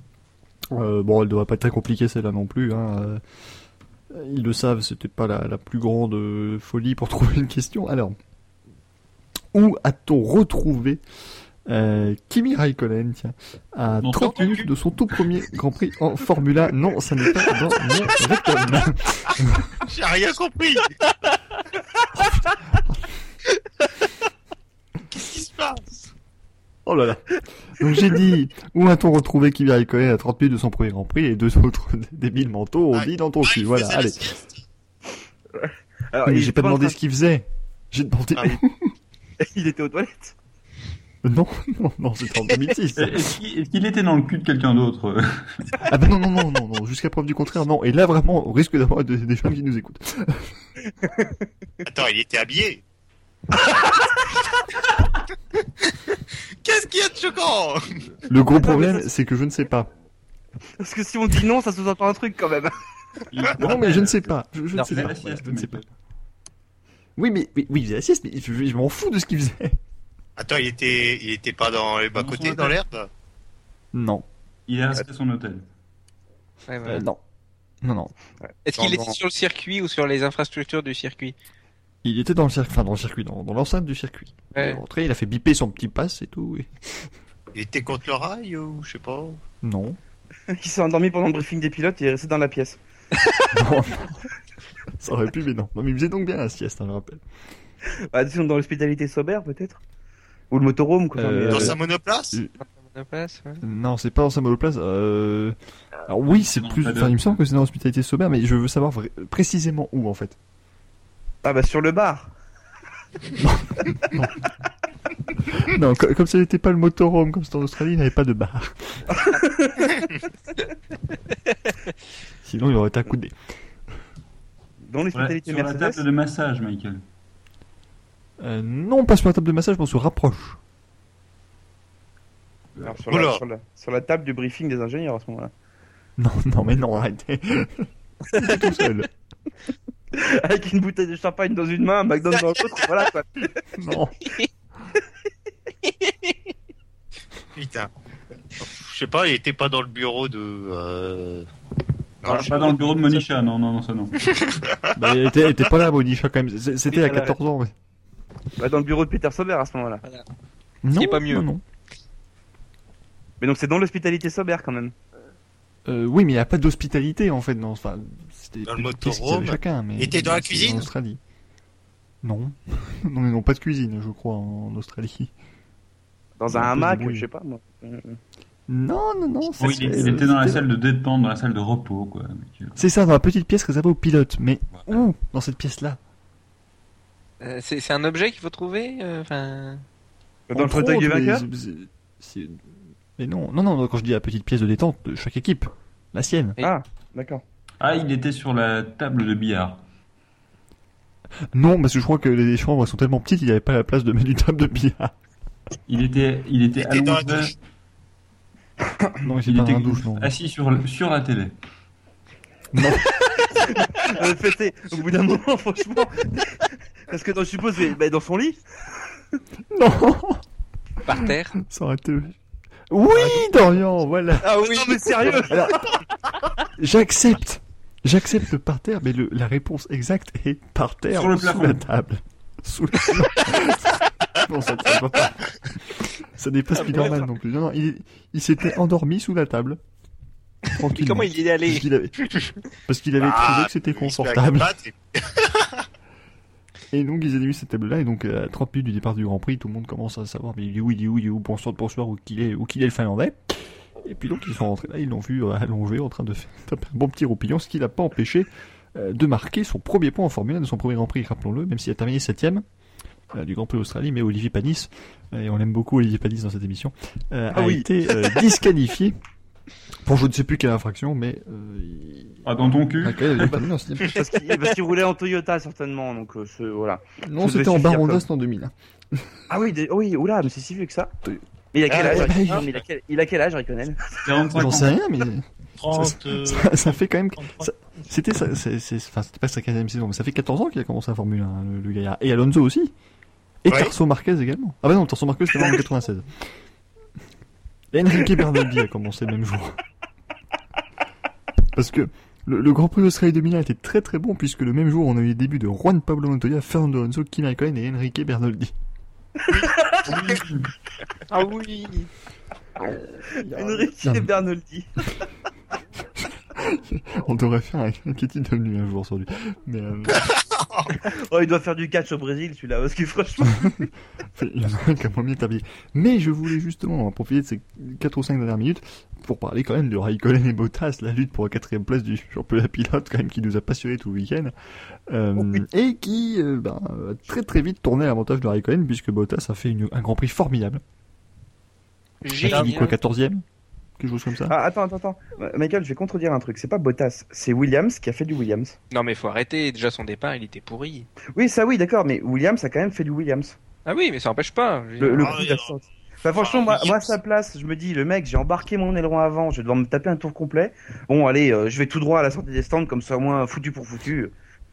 Euh, bon, elle devrait pas être très compliquée celle-là non plus. Hein. Euh, ils le savent, c'était pas la, la plus grande euh, folie pour trouver une question. Alors, où a-t-on retrouvé euh, Kimi Raikkonen tiens, à Dans son 30 minutes de son tout premier Grand Prix en Formula Non, ça n'est pas dans mon rectum. J'ai rien compris. Qu'est-ce qui se passe Oh là là. Donc j'ai dit, où a-t-on retrouvé Kimi Raikkonen à 30 minutes de son premier Grand Prix et deux autres débiles mentaux ont dit dans ton Ah, cul. il Voilà, faisait la allez. sieste Mais Alors, Ah, il j'ai pas était en demandé train- ce qu'il faisait. J'ai demandé. Ah oui. Il était aux toilettes. Non, non, non, c'était en 2006. Et- Est-ce qu'il est-ce qu'il était dans le cul de quelqu'un d'autre euh? Ah bah non, non, non, non, non, jusqu'à preuve du contraire, non. Et là, vraiment, on risque d'avoir des, des gens qui nous écoutent. Attends, il était habillé. Qu'est-ce qu'il y a de choquant Le gros problème, c'est que je ne sais pas. Parce que si on dit non, ça sous-entend un truc quand même. Non, mais je ne sais pas. Je, je ne Non, sais mais pas. la Voilà, sieste, je ne sais pas. mais- Oui, mais oui, oui, il faisait la sieste, mais je, je m'en fous de ce qu'il faisait. Attends, il était, il était pas dans les bas-côtés, dans l'herbe Non, Il est resté à son hôtel. Ouais, voilà. euh, non, non, non. Est-ce qu'il Pendant- était sur le circuit ou sur les infrastructures du circuit Il était dans le circuit, enfin dans le circuit, dans, dans l'enceinte du circuit. Il est Ouais. rentré, il a fait biper son petit passe et tout. et- Il était contre le rail ou je sais pas Non. Il s'est endormi pendant le briefing des pilotes, il est resté dans la pièce. Non. Ça aurait pu, mais non. Non, mais il faisait donc bien la sieste, hein, je rappelle. Ah, disons dans l'hospitalité Sauber peut-être Ou le motorhome quoi. Euh, mais- Dans sa monoplace La place, ouais. Non, c'est pas dans sa monoplace. Euh... Alors oui, c'est Non, plus. pas de- Enfin, il me semble que c'est dans l'hospitalité sommaire, mais je veux savoir vra- précisément où en fait. Ah bah sur le bar. Non, co- comme ça n'était pas le motorhome, comme c'était en Australie, il n'avait pas de bar. Sinon, il aurait été accoudé. Dans Sur la- l'hospitalité sur la Mercedes. table de massage, Michael. Euh, non, pas sur la table de massage, mais on se rapproche. Alors, sur, la, Oula. sur la- sur la table du briefing des ingénieurs à ce moment-là. Non, non, mais non, arrêtez. C'était tout seul. Avec une bouteille de champagne dans une main, un McDo dans l'autre, voilà quoi. Non. Putain. Je sais pas, il était pas dans le bureau de. euh, Ah, je sais pas dans le bureau de Monisha, non, non, non, ça non. Bah, il était, il était pas là, Monisha, quand même. C'est- C'était Oui, à voilà. 14 ans. mais- Bah, dans le bureau de Peter Sauber à ce moment-là. Non, est pas mieux. Non, non. Mais donc c'est dans l'hospitalité Sauber quand même. Euh, oui, mais il n'y a pas d'hospitalité en fait. Non, enfin, c'était Dans plus le de motorhome, pièces qu'il y avait chacun. Mais il était dans la c'est cuisine En Australie. Non, non, ils n'ont pas de cuisine, je crois, en Australie. Dans Un un peu hamac, débrouille. je sais pas moi. Euh, Non, non, non. c'est- Bon, il, c'est- il était dans la c'était- salle de détente, dans la salle de repos, quoi. Michael. C'est ça, dans la petite pièce réservée aux pilotes. Mais Ouais. où dans cette pièce-là Euh, c'est c'est un objet qu'il faut trouver euh, Enfin, Dans le Entre fauteuil du autres, mais vainqueur c'est- c'est- c'est- Mais non, non, non. Quand je dis la petite pièce de détente de chaque équipe, la sienne. Ah, d'accord. Ah, il était sur la table de billard. Non, parce que je crois que les chambres elles sont tellement petites, il n'y avait pas la place de mettre une table de billard. Il était, il était, Il à était dans la l'envers, douche. Non, j'ai il pas était un douche, non. assis sur, le- sur la télé. Euh, fêtez, au bout d'un moment, franchement. Parce que dans, je suppose, mais, bah, dans son lit Non, par terre ça aurait été. Oui, Dorian, voilà. Ah Non mais sérieux Alors, j'accepte. J'accepte le par terre, mais le, la réponse exacte est par terre Sur le sous plafond. la table. Sous la- non, ça, ça va pas. Ça n'est pas Spider-Man non plus. Non, non, il, il s'était endormi sous la table. Mais Tranquille. comment il y est allé Parce qu'il avait, parce qu'il avait Ah, trouvé que c'était Il se fait confortable. acrobater. Et donc, ils avaient mis cette table-là. Et donc, euh, à 30 minutes du départ du Grand Prix, tout le monde commence à savoir mais il est où, il est où, il est où, bonsoir, bonsoir, où qu'il est, où qu'il est le Finlandais. Et puis, donc, ils sont rentrés là, ils l'ont vu euh, allongé en train de faire taper un bon petit roupillon, ce qui l'a pas empêché euh, de marquer son premier point en Formule 1 de son premier Grand Prix, rappelons-le, même s'il a terminé 7 du Grand Prix d'Australie, mais Olivier Panis, euh, et on l'aime beaucoup Olivier Panis dans cette émission, euh, Ah a oui. été euh, disqualifié pour je ne sais plus quelle infraction, mais euh, il- Ah, dans ton cul laquelle elle avait terminé en septième. Parce qu'il parce qu'il roulait en Toyota certainement, donc euh, ce- voilà. Non, Ça devait c'était en suffire, Baron d'Ost en 2000. hein. Ah oui, des- oui, oula, mais c'est si vieux que ça. Mais il a quel Ah, âge ouais, Raikkonen bah, Non, mais il a quel- Il a quel âge, Raikkonen 45 J'en ans. sais rien, mais... 30, euh, ça, ça fait quand même. 33. ça- C'était ça, c'est- c'est- enfin, c'était pas sa 15 saison, mais ça fait 14 ans qu'il a commencé la Formule 1, hein, le, le gaillard. Et Alonso aussi. Et Ouais. Tarso Marquez également. Ah bah non, Tarso Marquez c'était en 96. Et Enrique Bernardi a commencé le même jour. Parce que le, le Grand Prix d'Australie 2001 était très très bon puisque le même jour on a eu les débuts de Juan Pablo Montoya, Fernando Alonso, Kimi Raikkonen et Enrique Bernoldi. Ah oui Enrique Putain. Bernoldi. On devrait faire un Kitty devenu un jour sur lui. Mais euh, Oh, il doit faire du catch au Brésil, celui-là, parce que franchement. il y en a un qui a moins bien terminé. Mais je voulais justement en profiter de ces 4 ou 5 dernières minutes pour parler quand même de Raikkonen et Bottas, la lutte pour la quatrième place du championnat pilote quand même qui nous a passionné tout le week-end. Euh, et qui euh, ben, a très très vite tourné à l'avantage de Raikkonen puisque Bottas a fait une- un Grand Prix formidable. Il a fini quoi, Génial. 14ème Quelque chose comme ça Ah, attends, attends, attends. Ma- Michael, je vais contredire un truc. C'est pas Bottas, c'est Williams qui a fait du Williams. Non mais faut arrêter, déjà son départ il était pourri. Oui, ça, oui, d'accord, mais Williams a quand même fait du Williams. Ah oui, mais ça empêche pas. je veux Le, dire. le Ah, coup oui, d'absence. Enfin, franchement, Ah, moi, Williams. moi, à sa place, je me dis, le mec, j'ai embarqué mon aileron avant, je vais devoir me taper un tour complet. Bon, allez, euh, je vais tout droit à la sortie des stands, comme ça, au moins, foutu pour foutu.